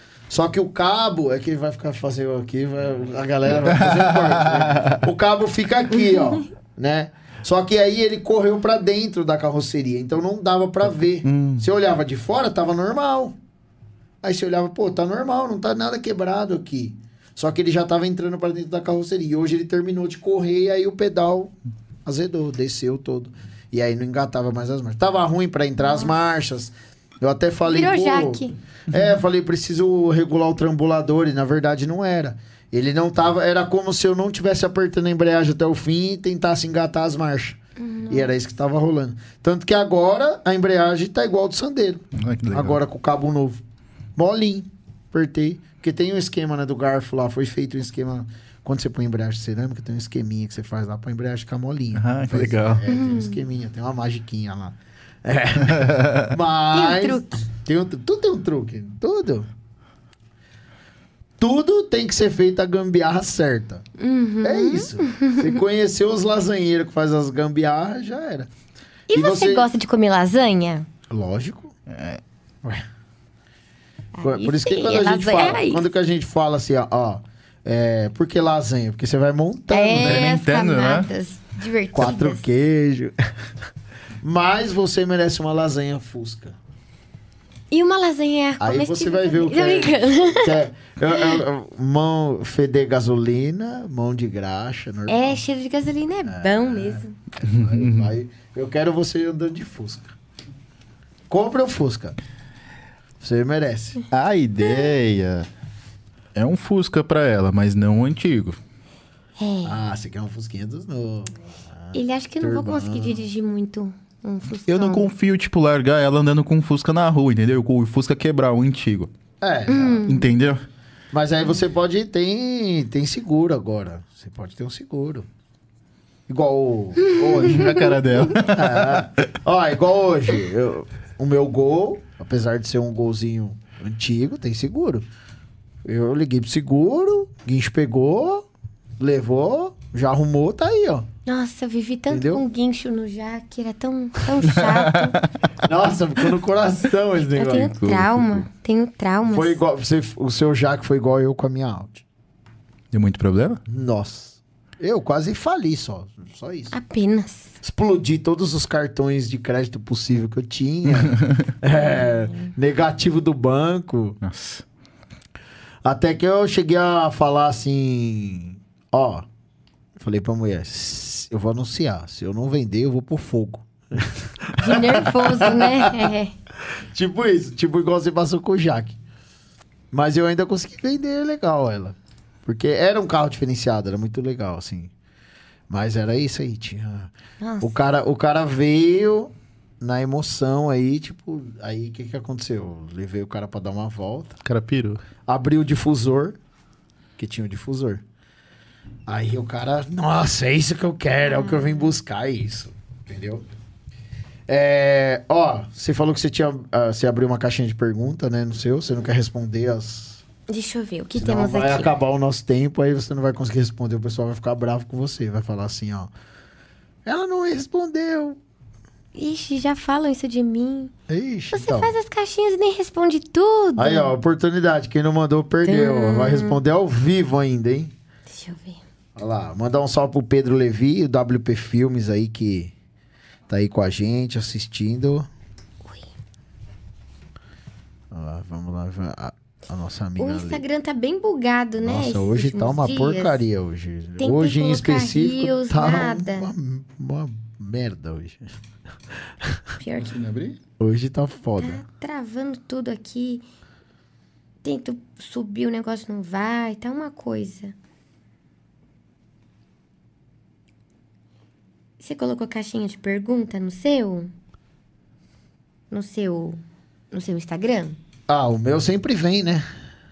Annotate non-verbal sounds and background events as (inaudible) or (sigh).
Só que o cabo é que vai ficar fazendo aqui, vai- a galera vai fazer o corte, né? O cabo fica aqui, ó, né? Só que aí ele correu pra dentro da carroceria, então não dava pra ver. Você olhava de fora, tava normal. Aí você olhava, pô, tá normal, não tá nada quebrado aqui. Só que ele já tava entrando pra dentro da carroceria. E hoje ele terminou de correr e aí o pedal azedou, desceu todo. E aí não engatava mais as marchas. Tava ruim pra entrar as marchas. Eu até falei, Virou pô, jaque. é, eu falei, preciso regular o trambulador, e na verdade não era. Ele não tava, era como se eu não tivesse apertando a embreagem até o fim e tentasse engatar as marchas. E era isso que tava rolando. Tanto que agora a embreagem tá igual ao do Sandeiro. Olha que legal. Agora com o cabo novo. Molinho. Apertei. Porque tem um esquema, né, do garfo lá. Foi feito um esquema. Quando você põe embreagem cerâmica, tem um esqueminha que você faz lá pra embreagem ficar molinha. Ah, que Faz- legal. É, tem Uhum. um esqueminha, tem uma magiquinha lá. (laughs) É. Mas. Tem um truque. tem um tru- tudo tem um truque. Tudo. Tudo tem que ser feito a gambiarra certa. Uhum. É isso. Você conheceu os lasanheiros que faz as gambiarras, já era. E, E você, você- gosta de comer lasanha? Lógico. Ué. Aí É. Por isso que sim, quando a gente lasanha fala, aí. quando que a gente fala assim, ó, ó é, por que lasanha? Porque você vai montando, né? é, as Nintendo, né? camadas divertidas. Quatro queijos. (laughs) Mas você merece uma lasanha fusca. E uma lasanha Aí você comestível vai ver o que é, também. Tô tá brincando. que é- é- é- é- mão feder gasolina, mão de graxa, normal. É, cheiro de gasolina é bom mesmo. Vai- vai- eu quero você andando de fusca. Compra o fusca. Você merece. A ideia é um Fusca pra ela, mas não um antigo. Ah, você quer um fusquinha dos novos. Ah. Ele acha que eu não vou Turbão. conseguir dirigir muito um fuscão. Eu não confio, tipo, largar ela andando com o Fusca na rua, entendeu? Com o Fusca quebrar o antigo. É, Hum. Entendeu? (laughs) Mas aí você pode tem tem seguro agora. Você pode ter um seguro. Igual o- hoje. (laughs) A cara (laughs) dela. É. Ó, igual hoje. eu- o meu gol, apesar de ser um golzinho antigo, tem seguro. Eu liguei pro seguro, Guincho pegou, levou, já arrumou, tá aí, ó. Nossa, eu vivi tanto Entendeu? com guincho no jaque, era tão, tão (laughs) chato. Nossa, ficou no coração esse eu tenho negócio. ficou, trauma, tenho trauma. Foi igual, você, o seu Jaque foi igual eu com a minha Audi. Deu muito problema? Nossa. Eu quase fali só. Só isso. Ah. Apenas. Explodi todos os cartões de crédito possível que eu (laughs) tinha. É, negativo do banco. Nossa. Até que eu cheguei a falar assim: Ó, falei pra mulher, "S- eu vou anunciar. Se eu não vender, eu vou pôr fogo. De nervoso, né? É. Tipo isso, tipo igual você passou com o Jaque. Mas eu ainda consegui vender legal ela. Porque era um carro diferenciado, era muito legal, assim. Mas era isso aí, tinha. Nossa. O cara, o cara veio na emoção aí, tipo, aí o que, que aconteceu? Eu levei o cara pra dar uma volta, Cara pirou. abri o difusor, que tinha o difusor. Aí o cara, nossa, é isso que eu quero, é o que eu vim buscar, é isso. Entendeu? É, ó, você falou que você tinha. ah, você abriu uma caixinha de pergunta, né? No seu, você não quer responder as. Deixa eu ver, o que Senão temos vai aqui? acabar o nosso tempo, aí você não vai conseguir responder. O pessoal vai ficar bravo com você. Vai falar assim, ó. Ela não respondeu. Ixi, já falam isso de mim. Ixi, Você então. faz as caixinhas e nem responde tudo. Aí, ó, oportunidade. Quem não mandou, perdeu. Tum. Vai responder ao vivo ainda, hein? Deixa eu ver. Olha lá, mandar um salve pro Pedro Levi, o WP Filmes aí que tá aí com a gente, assistindo. Ui. Olha lá, vamos lá, ver a, a nossa amiga O ali. Instagram tá bem bugado, né? Nossa, esses hoje tá últimos uma dias. porcaria hoje. Tentei hoje em colocar específico rios, tá nada. Uma, uma merda hoje. Pior que Hoje tá foda. tá travando tudo aqui. Tento subir, o negócio não vai. Tá uma coisa. Você colocou caixinha de pergunta no seu? No seu. No seu Instagram? Ah, o meu sempre vem, né?